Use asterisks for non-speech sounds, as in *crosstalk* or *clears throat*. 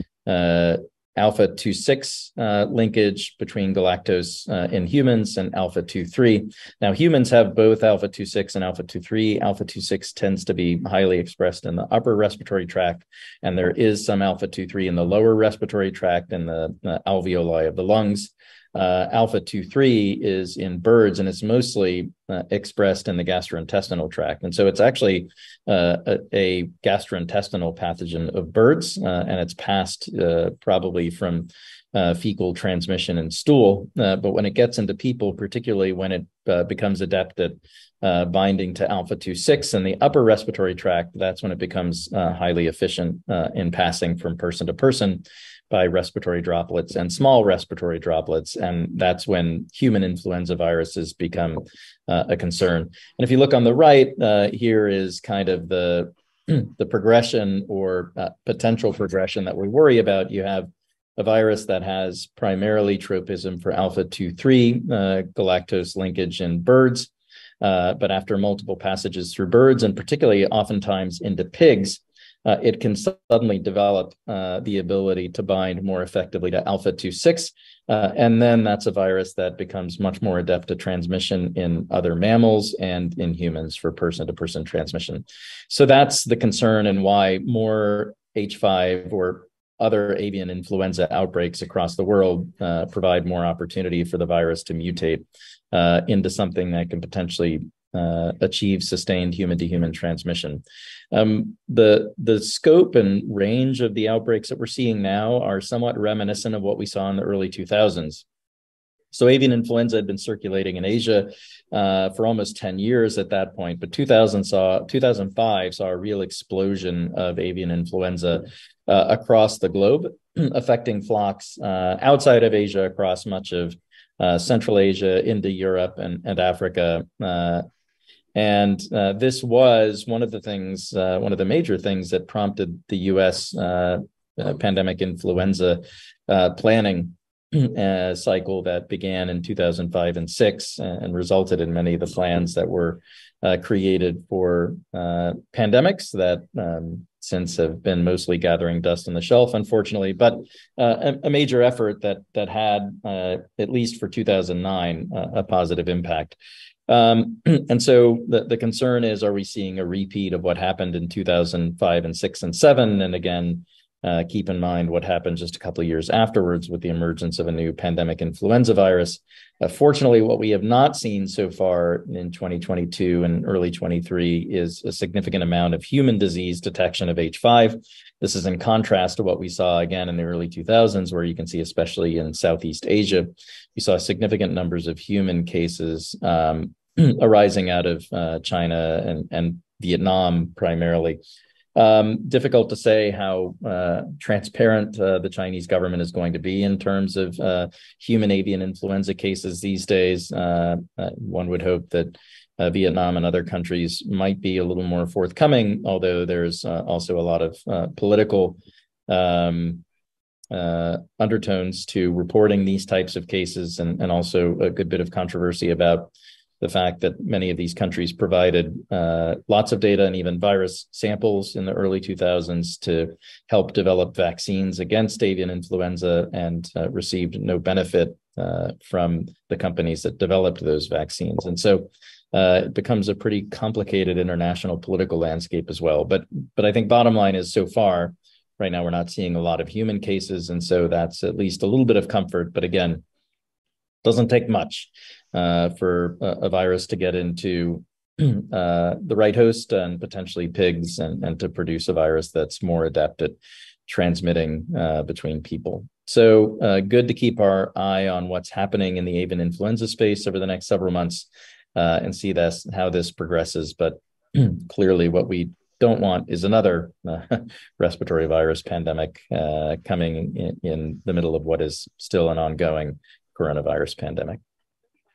uh, alpha 2 6 uh, linkage between galactose uh, in humans and alpha 2 3. Now, humans have both alpha 2 6 and alpha 2 3. Alpha 2 6 tends to be highly expressed in the upper respiratory tract, and there is some alpha 2 3 in the lower respiratory tract in the alveoli of the lungs uh, alpha 2-3 is in birds and it's mostly uh, expressed in the gastrointestinal tract. And so it's actually uh, a, a, gastrointestinal pathogen of birds, uh, and it's passed uh, probably from uh, fecal transmission and stool. but when it gets into people, particularly when it becomes adept at binding to alpha 2-6 in the upper respiratory tract, that's when it becomes highly efficient in passing from person to person by respiratory droplets and small respiratory droplets. And that's when human influenza viruses become uh, a concern. And if you look on the right, uh, here is kind of the, *clears throat* the progression or uh, potential progression that we worry about. You have a virus that has primarily tropism for alpha 2 3 uh, galactose linkage in birds. Uh, but after multiple passages through birds, and particularly oftentimes into pigs, uh, it can suddenly develop uh, the ability to bind more effectively to alpha 2 6. Uh, and then that's a virus that becomes much more adept at transmission in other mammals and in humans for person to person transmission. So that's the concern and why more H5 or other avian influenza outbreaks across the world uh, provide more opportunity for the virus to mutate uh, into something that can potentially uh, achieve sustained human to human transmission. Um, the the scope and range of the outbreaks that we're seeing now are somewhat reminiscent of what we saw in the early 2000s. So avian influenza had been circulating in Asia uh, for almost 10 years at that point, but 2000 saw 2005 saw a real explosion of avian influenza uh, across the globe, *clears throat* affecting flocks uh, outside of Asia across much of uh, Central Asia into Europe and, and Africa uh, and uh, this was one of the things, uh, one of the major things that prompted the U.S. Uh, uh, pandemic influenza uh, planning uh, cycle that began in 2005 and six, and resulted in many of the plans that were created for pandemics that um, since have been mostly gathering dust on the shelf, unfortunately. But a, a, major effort that that had, at least for 2009, a positive impact. Um, *clears throat* and so the, the concern is, are we seeing a repeat of what happened in 2005 and six and seven? And again, uh, keep in mind what happened just a couple of years afterwards with the emergence of a new pandemic influenza virus. Uh, fortunately, what we have not seen so far in 2022 and early 23 is a significant amount of human disease detection of H5. This is in contrast to what we saw again in the early 2000s, where you can see, especially in Southeast Asia, we saw significant numbers of human cases um, *clears throat* arising out of uh, China and, and Vietnam primarily. Um, difficult to say how uh, transparent uh, the Chinese government is going to be in terms of uh, human avian influenza cases these days. Uh, uh, one would hope that uh, Vietnam and other countries might be a little more forthcoming, although there's also a lot of political um, undertones to reporting these types of cases and, and also a good bit of controversy about the fact that many of these countries provided uh, lots of data and even virus samples in the early 2000s to help develop vaccines against avian influenza and uh, received no benefit uh, from the companies that developed those vaccines. And so uh, it becomes a pretty complicated international political landscape as well. But but I think bottom line is so far, right now we're not seeing a lot of human cases, and so that's at least a little bit of comfort. But again, doesn't take much uh, for a, a, virus to get into *clears throat* uh, the right host and potentially pigs and, and to produce a virus that's more adept at transmitting uh, between people. So uh, good to keep our eye on what's happening in the avian influenza space over the next several months uh, and see this how this progresses. But *clears throat* clearly, what we don't want is another uh, *laughs* respiratory virus pandemic coming in, in the middle of what is still an ongoing coronavirus pandemic.